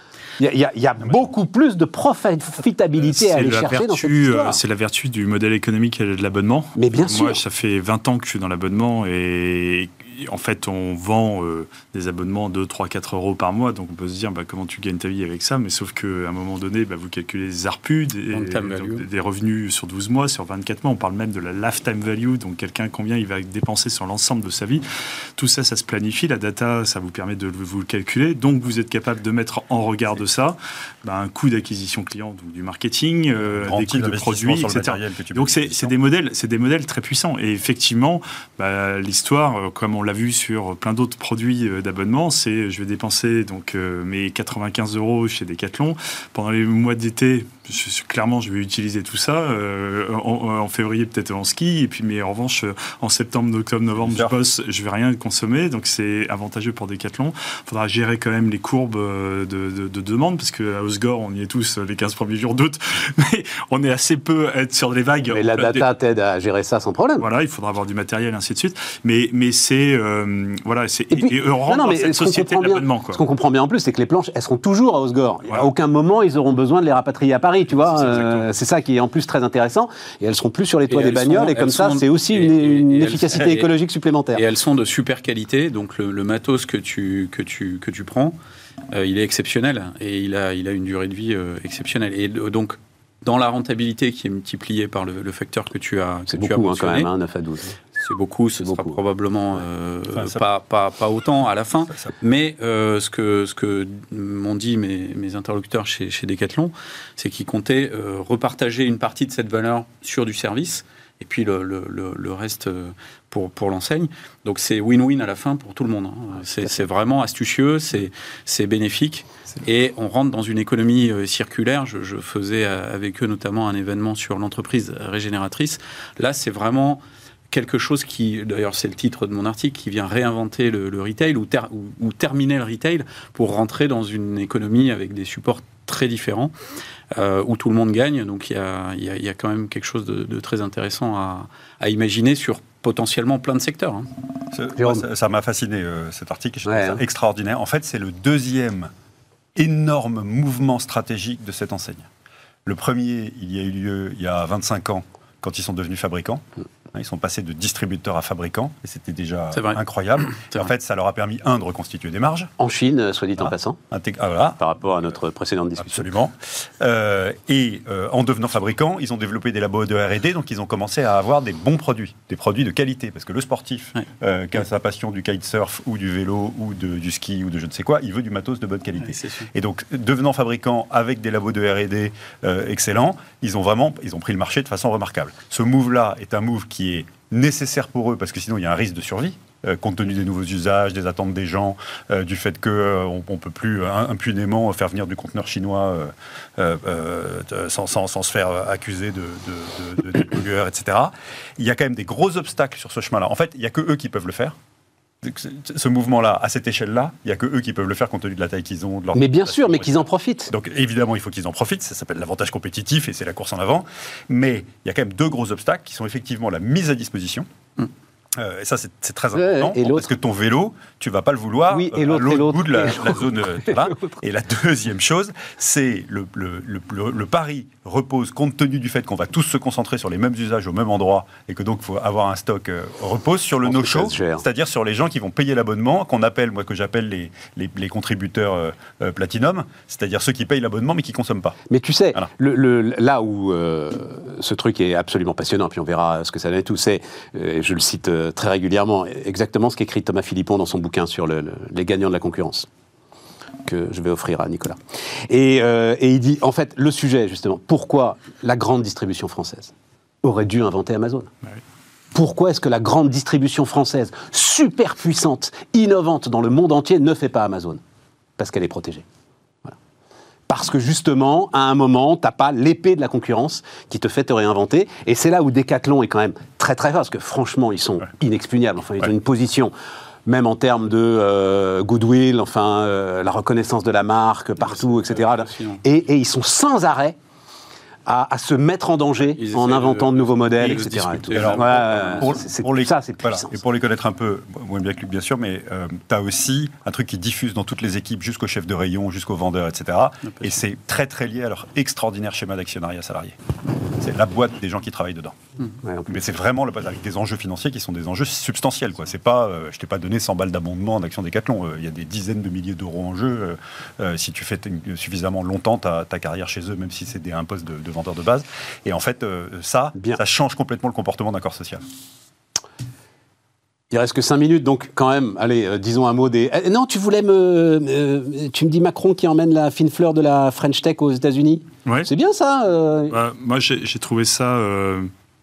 Il y a, il y a- il y a beaucoup plus de profitabilité à aller la, chercher dans cette euh, histoire. c'est la vertu du modèle économique et de l'abonnement. Mais bien Moi, sûr. ça fait 20 ans que je suis dans l'abonnement et en fait, on vend euh, des abonnements de 3, 4 euros par mois. Donc, on peut se dire bah, comment tu gagnes ta vie avec ça? Mais sauf qu'à un moment donné, bah, vous calculez les ARPU, des, donc, des revenus sur 12 mois, sur 24 mois. On parle même de la lifetime value. Donc, quelqu'un, combien il va dépenser sur l'ensemble de sa vie? Tout ça, ça se planifie. La data, ça vous permet de vous le calculer. Donc, vous êtes capable de mettre en regard de ça bah, un coût d'acquisition client, donc du marketing, euh, des coûts de produits, etc. Donc c'est des modèles, des modèles très puissants. Et effectivement, l'histoire, euh, comme on l'a vu sur plein d'autres produits euh, d'abonnement, c'est je vais dépenser donc euh, mes 95 euros chez Decathlon pendant les mois d'été. clairement, je vais utiliser tout ça euh, en, en février peut-être en ski, et puis mais en revanche en septembre, octobre, novembre, je bosse, je vais rien consommer, donc c'est avantageux pour Decathlon. Faudra gérer quand même les courbes de, de- de demande, parce qu'à Osgore, on y est tous les 15 premiers jours d'août, mais on est assez peu à être sur les vagues. Mais la des- data t'aide à gérer ça sans problème. Voilà, il faudra avoir du matériel, ainsi de suite. Mais, mais c'est euh, voilà, c'est Et puis- et, et on rentre Non, non, dans mais cette ce qu'on société comprend de bien- l'abonnement, quoi. Ce qu'on comprend bien en plus, c'est que les planches, elles seront toujours à Osgore. Voilà. À aucun moment, ils auront besoin de les rapatrier à Paris, tu vois. C'est ça, Euh, exactement. C'est ça qui est en plus très intéressant. Et elles seront plus sur les toits Et des bagnoles. sont- et comme ça, sont- c'est aussi et- une, elles- efficacité écologique supplémentaire. Et elles sont de super qualité, donc le, le matos que tu, que tu, que tu prends, euh, il est exceptionnel et il a, il a une durée de vie euh, exceptionnelle. Et donc, dans la rentabilité qui est multipliée par le, le facteur que tu as, que C'est tu as beaucoup hein, quand même, hein, 9 à 12. C'est beaucoup, ce sera beaucoup. probablement euh, Enfin, ça- pas, pas, pas autant à la fin. Ça- ça- Mais euh, ce que, ce que m'ont dit mes, mes interlocuteurs chez, chez Decathlon, c'est qu'ils comptaient euh, repartager une partie de cette valeur sur du service et puis le, le- le- le reste pour, pour l'enseigne. Donc c'est win-win à la fin pour tout le monde. hein. C'est vraiment astucieux, c'est bénéfique. Et on rentre dans une économie circulaire. Je, je faisais avec eux notamment un événement sur l'entreprise régénératrice. Là, c'est vraiment quelque chose qui, d'ailleurs c'est le titre de mon article, qui vient réinventer le, le retail ou, ter- ou, ou terminer le retail pour rentrer dans une économie avec des supports très différents euh, où tout le monde gagne. Donc il y a, il y a- il y a quand même quelque chose de, de très intéressant à, à imaginer sur potentiellement plein de secteurs. hein. Ce- ça- m'a fasciné euh, cet article, je Ouais, ça hein. extraordinaire. En fait, c'est le deuxième énorme mouvement stratégique de cette enseigne. Le premier, il y a eu lieu il y a 25 ans, quand ils sont devenus fabricants. Ils sont passés de distributeurs à fabricants, et c'était déjà incroyable. En vrai. fait, ça leur a permis, un, de reconstituer des marges. En Chine, soit dit en Ah. passant, Intég- ah, voilà. par rapport à notre précédente discussion. Absolument. Euh, et euh, en devenant fabricants, ils ont développé des labos de R&D, donc ils ont commencé à avoir des bons produits, des produits de qualité, parce que le sportif Ouais. euh, qui a sa passion du kitesurf ou du vélo ou de- du ski ou de je ne sais quoi, il veut du matos de bonne qualité. Ouais. Et donc, devenant fabricants avec des labos de R&D euh, excellents, ils ont vraiment, ils ont pris le marché de façon remarquable. Ce move-là est un move qui est nécessaire pour eux parce que sinon il y a un risque de survie. euh, compte tenu des nouveaux usages, des attentes des gens, euh, du fait qu'on ne peut plus euh, impunément faire venir du conteneur chinois euh, euh, euh, sans, sans- sans se faire accuser de, de, etc. Il y a quand même des gros obstacles sur ce chemin-là. En fait, il n'y a que eux qui peuvent le faire. Ce mouvement-là, à cette échelle-là, il n'y a que eux qui peuvent le faire compte tenu de la taille qu'ils ont. De leur Mais bien sûr, mais qu'ils en profitent. donc évidemment, il faut qu'ils en profitent, ça s'appelle l'avantage compétitif et c'est la course en avant. Mais il y a quand même deux gros obstacles qui sont effectivement la mise à disposition. Euh, et ça, c'est très important. et parce que ton vélo, tu vas pas le vouloir Oui, et euh, l'autre, à l'autre bout de la, la zone. euh, voilà. Et la deuxième chose, c'est le, le, le, le- le pari repose compte tenu du fait qu'on va tous se concentrer sur les mêmes usages au même endroit et que donc il faut avoir un stock euh, repose sur le no-show, c'est-à-dire sur les gens qui vont payer l'abonnement, qu'on appelle, moi que j'appelle les, les, les contributeurs euh, euh, platinum, c'est-à-dire ceux qui payent l'abonnement mais qui consomment pas. Mais tu sais, Voilà. le, le- là où euh, ce truc est absolument passionnant, puis on verra ce que ça donne et tout, c'est, euh, je le cite euh, très régulièrement, exactement ce qu'écrit Thomas Philippon dans son bouquin sur le- le- les gagnants de la concurrence, que je vais offrir à Nicolas. Et, euh, et il dit, en fait, le sujet, justement, pourquoi la grande distribution française aurait dû inventer Amazon? Pourquoi est-ce que la grande distribution française, super puissante, innovante dans le monde entier, ne fait pas Amazon? Parce qu'elle est protégée. Parce que justement, à un moment, t'as pas l'épée de la concurrence qui te fait te réinventer. Et c'est là où Decathlon est quand même très très fort, parce que franchement, ils sont inexpugnables. Enfin, ils Ouais. ont une position, même en termes de euh, goodwill, enfin, euh, la reconnaissance de la marque partout, etc. et ils sont sans arrêt à, à se mettre en danger Ils en inventant de- de nouveaux modèles, etc. et. Alors, Ouais, pour, les, ça, c'est voilà. Et pour les connaître un peu, moins bien que Luc, bien sûr, mais tu as aussi un truc qui diffuse dans toutes les équipes, jusqu'au chef de rayon, jusqu'aux vendeurs, etc. Et c'est très, très lié à leur extraordinaire schéma d'actionnariat salarié. C'est la boîte des gens qui travaillent dedans. Ouais, en. Mais c'est vraiment le, avec des enjeux financiers qui sont des enjeux substantiels. Quoi. C'est pas, euh, je t'ai pas donné 100 balles d'abondement d'action Décathlon. Euh, Il y a des dizaines de milliers d'euros en jeu. euh, si tu fais suffisamment longtemps ta, ta carrière chez eux, même si c'est des- un poste de, de vendeur de base. Et en fait, euh, ça, Bien. ça change complètement le comportement d'un corps social. Il reste que 5 minutes, donc quand même, allez, euh, disons un mot des... Euh, non, tu voulais me... euh, tu me dis Macron qui emmène la fine fleur de la French Tech aux États-Unis? Ouais. C'est bien ça euh, Bah, moi, j'ai j'ai trouvé ça euh,